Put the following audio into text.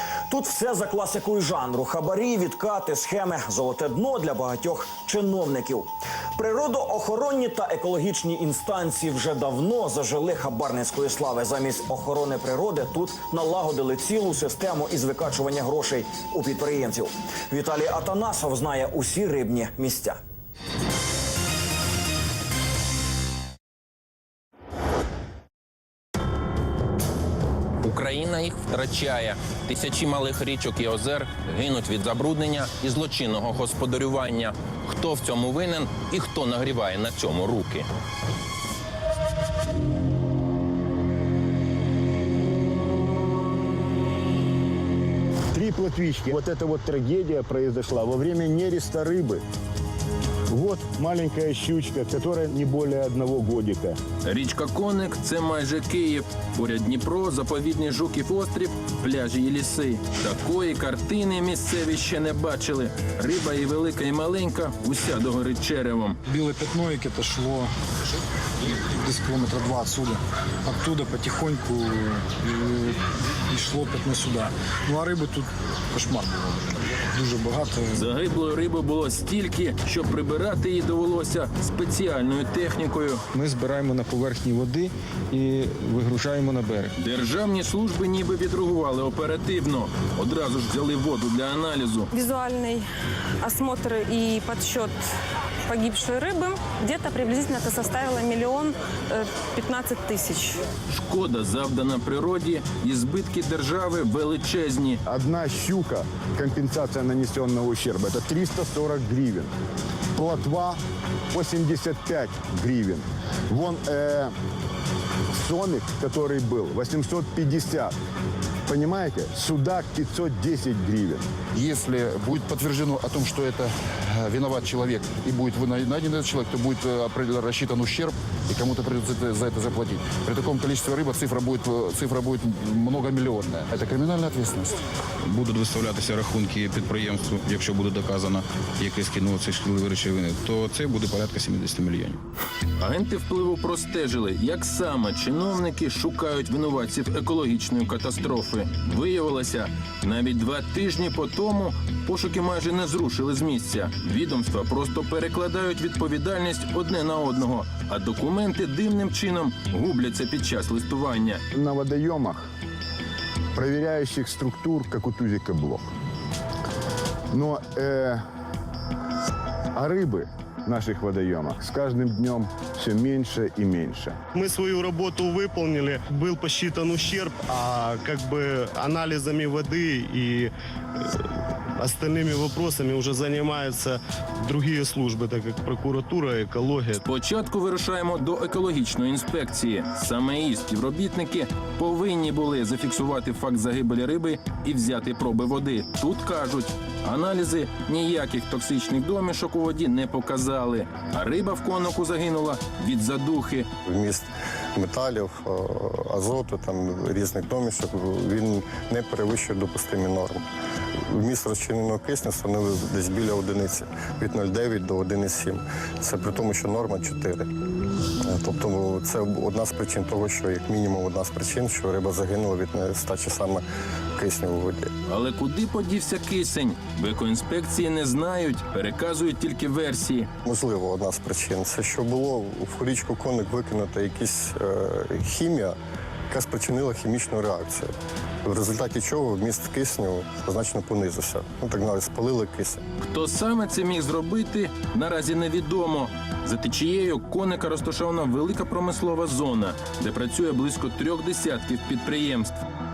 Тут все за класикою жанру: хабарі, відкати, схеми, золоте дно для багатьох чиновників. Природоохоронні та екологічні інстанції вже давно зажили хабарницької слави. Замість охорони природи тут налагодили цілу систему із викачування грошей у підприємців. Віталій Атанасов знає усі рибні місця. Україна їх втрачає. Тисячі малих річок і озер гинуть від забруднення і злочинного господарювання. Хто в цьому винен і хто нагріває на цьому руки? Три платвічки. Вот эта вот трагедія произошла во время нереста риби. Вот маленькая щучка, которая не более одного годика. Річка Коник це майже Київ. Поряд Дніпро, заповідний Жуків острів, пляжі і ліси. Такої картини місцеві ще не бачили. Риба і велика, і маленька, уся догорить черевом. Белое пятно, и это шло десь километра два отсюда. Оттуда потихоньку э, и шло пятно сюда. Ну а риби тут кошмар було. Дуже багато. Загиблої риби було стільки, що прибирати її довелося спеціальною технікою. Ми збираємо на поверхні води і вигружаємо на берег. Державні служби ніби відреагували оперативно. Одразу ж взяли воду для аналізу. Визуальный осмотр и подсчет погибшей рыбы. Где-то приблизительно это составило миллион э, 15 тысяч. Шкода завдана природе избытки державы держави величезні. Одна щука, компенсация нанесенного ущерба, Это 340 гривен. Плотва 85 гривен. Вон, э, Сомик, который был, 850. Понимаете? Судак 510 гривен. Если будет подтверждено о том, что это э, виноват человек и будет найден этот человек, то будет э, рассчитан ущерб и кому-то придется за это заплатить. При таком количестве рыбы цифра будет, э, цифра будет многомиллионная. Это криминальная ответственность. Будут выставляться рахунки підприємству, если будет доказано, яке скинуло ці шкідливі речовини, то это будет порядка 70 мільйонів. Агенти впливу простежили, як саме чиновники шукають винуватців екологічної катастрофи. Виявилося, навіть два тижні по тому пошуки майже не зрушили з місця. Відомства просто перекладають відповідальність одне на одного, а документи дивним чином губляться під час листування. На водойомах перевіряючих структур, як у тузіка блок. Но, е, а риби наших водоемах. С каждым днем все меньше и меньше. Мы свою работу выполнили, был посчитан ущерб, а как бы анализами воды и э, остальными вопросами вже займаються другі служби, так як прокуратура, екологія. Спочатку вирушаємо до екологічної інспекції. Саме її співробітники повинні були зафіксувати факт загибелі риби і взяти проби води. Тут кажуть, аналізи ніяких токсичних домішок у воді не показали. А риба в коноку загинула від задухи. Вміст металів, е, азоту, там різних домішок він не перевищує допустимі норми. Вміст розчиненого кисню становив десь біля одиниці від 0,9 до 1,7. Це при тому, що норма 4. Е, Тобто це одна з причин того, що як мінімум одна з причин, що риба загинула від нестачі саме кисню у воді. Але куди подівся кисень? В екоінспекції не знають, переказують тільки версії. Можливо, одна з причин це що було в річку коник викинута якась е, хімія, яка спричинила хімічну реакцію. В результаті чого вміст кисню значно понизився. Ну так навіть спалили кисень. Хто саме це міг зробити, наразі невідомо. За течією коника розташована велика промислова зона, де працює близько трьох десятків підприємств.